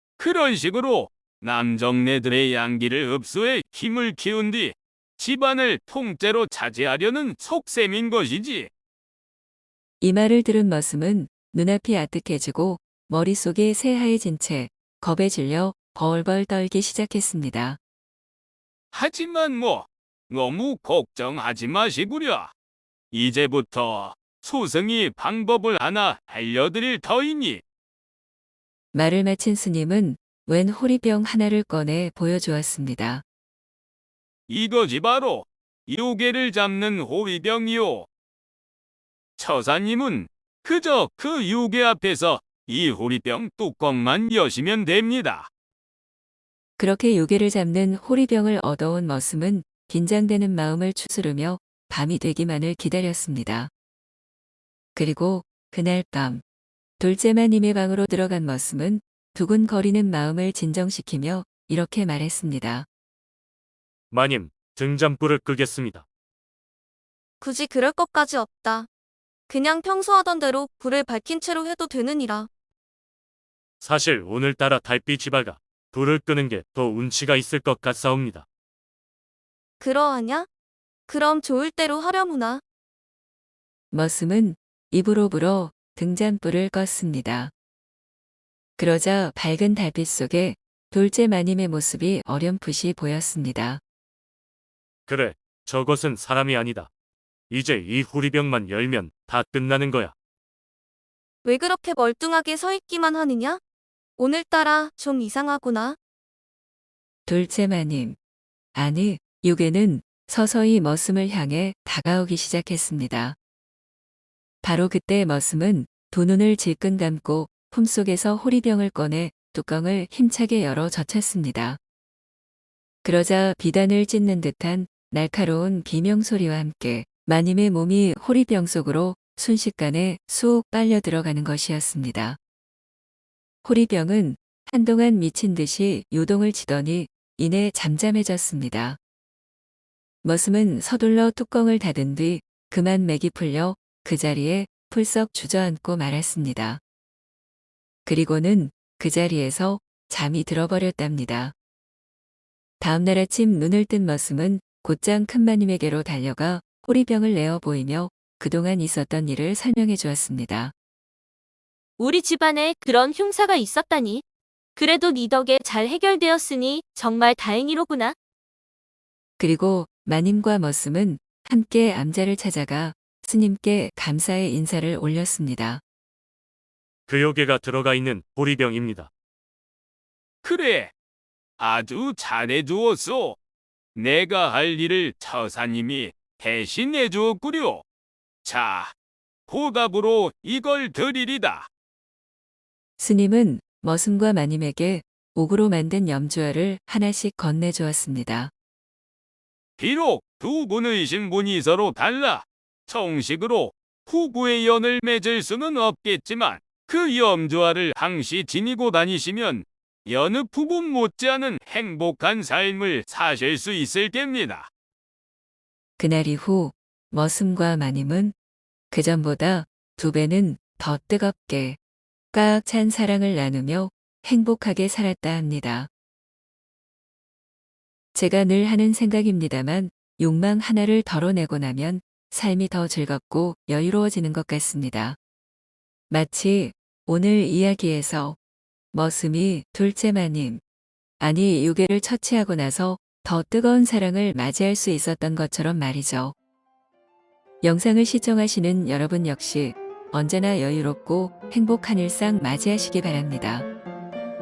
그런 식으로 남정네들의 양기를 흡수해 힘을 키운 뒤 집안을 통째로 차지하려는 속셈인 것이지. 이 말을 들은 머슴은 눈앞이 아득해지고 머릿속에 새하얘진 채 겁에 질려 벌벌 떨기 시작했습니다. 하지만 뭐 너무 걱정하지 마시구려. 이제부터 소승이 방법을 하나 알려드릴 터이니 말을 마친 스님은 웬 호리병 하나를 꺼내 보여주었습니다. 이것이 바로 요괴를 잡는 호위병이요. 처사님은 그저 그 요괴 앞에서 이 호리병 뚜껑만 여시면 됩니다. 그렇게 요괴를 잡는 호리병을 얻어온 머슴은 긴장되는 마음을 추스르며 밤이 되기만을 기다렸습니다. 그리고 그날 밤 돌제마님의 방으로 들어간 머슴은 두근거리는 마음을 진정시키며 이렇게 말했습니다. 마님, 등잔불을 끄겠습니다. 굳이 그럴 것까지 없다. 그냥 평소 하던 대로 불을 밝힌 채로 해도 되느니라. 사실 오늘따라 달빛이 밝아 불을 끄는 게 더 운치가 있을 것 같사옵니다. 그러하냐? 그럼 좋을 대로 하려무나. 머슴은 입으로 불어 등잔불을 껐습니다. 그러자 밝은 달빛 속에 돌제 마님의 모습이 어렴풋이 보였습니다. 그래, 저것은 사람이 아니다. 이제 이 후리병만 열면 다 끝나는 거야. 왜 그렇게 멀뚱하게 서 있기만 하느냐? 오늘따라 좀 이상하구나. 돌제 마님. 아니, 요괴는 서서히 머슴을 향해 다가오기 시작했습니다. 바로 그때 머슴은 두 눈을 질끈 감고 품속에서 호리병을 꺼내 뚜껑을 힘차게 열어 젖혔습니다. 그러자 비단을 찢는 듯한 날카로운 비명소리와 함께 마님의 몸이 호리병 속으로 순식간에 쑥 빨려 들어가는 것이었습니다. 호리병은 한동안 미친 듯이 요동을 치더니 이내 잠잠해졌습니다. 머슴은 서둘러 뚜껑을 닫은 뒤 그만 맥이 풀려 그 자리에 풀썩 주저앉고 말았습니다. 그리고는 그 자리에서 잠이 들어버렸답니다. 다음날 아침 눈을 뜬 머슴은 곧장 큰마님에게로 달려가 호리병을 내어 보이며 그동안 있었던 일을 설명해 주었습니다. 우리 집안에 그런 흉사가 있었다니. 그래도 네 덕에 잘 해결되었으니 정말 다행이로구나. 그리고 마님과 머슴은 함께 암자를 찾아가 스님께 감사의 인사를 올렸습니다. 그 요괴가 들어가 있는 보리병입니다. 그래, 아주 잘해주었소. 내가 할 일을 처사님이 대신해 주었구려. 자, 보답으로 이걸 드리리다. 스님은 머슴과 마님에게 옥으로 만든 염주화를 하나씩 건네주었습니다. 비록 두 분의 신분이 서로 달라 정식으로 후구의 연을 맺을 수는 없겠지만 그 염주화를 항시 지니고 다니시면 여느 부부 못지않은 행복한 삶을 사실 수 있을 겁니다. 그날 이후 머슴과 마님은 그전보다 두 배는 더 뜨겁게 꽉 찬 사랑을 나누며 행복하게 살았다 합니다. 제가 늘 하는 생각입니다만 욕망 하나를 덜어내고 나면 삶이 더 즐겁고 여유로워지는 것 같습니다. 마치 오늘 이야기에서 머슴이 둘째 마님, 아니 유괴를 처치하고 나서 더 뜨거운 사랑을 맞이할 수 있었던 것처럼 말이죠. 영상을 시청하시는 여러분 역시 언제나 여유롭고 행복한 일상 맞이하시기 바랍니다.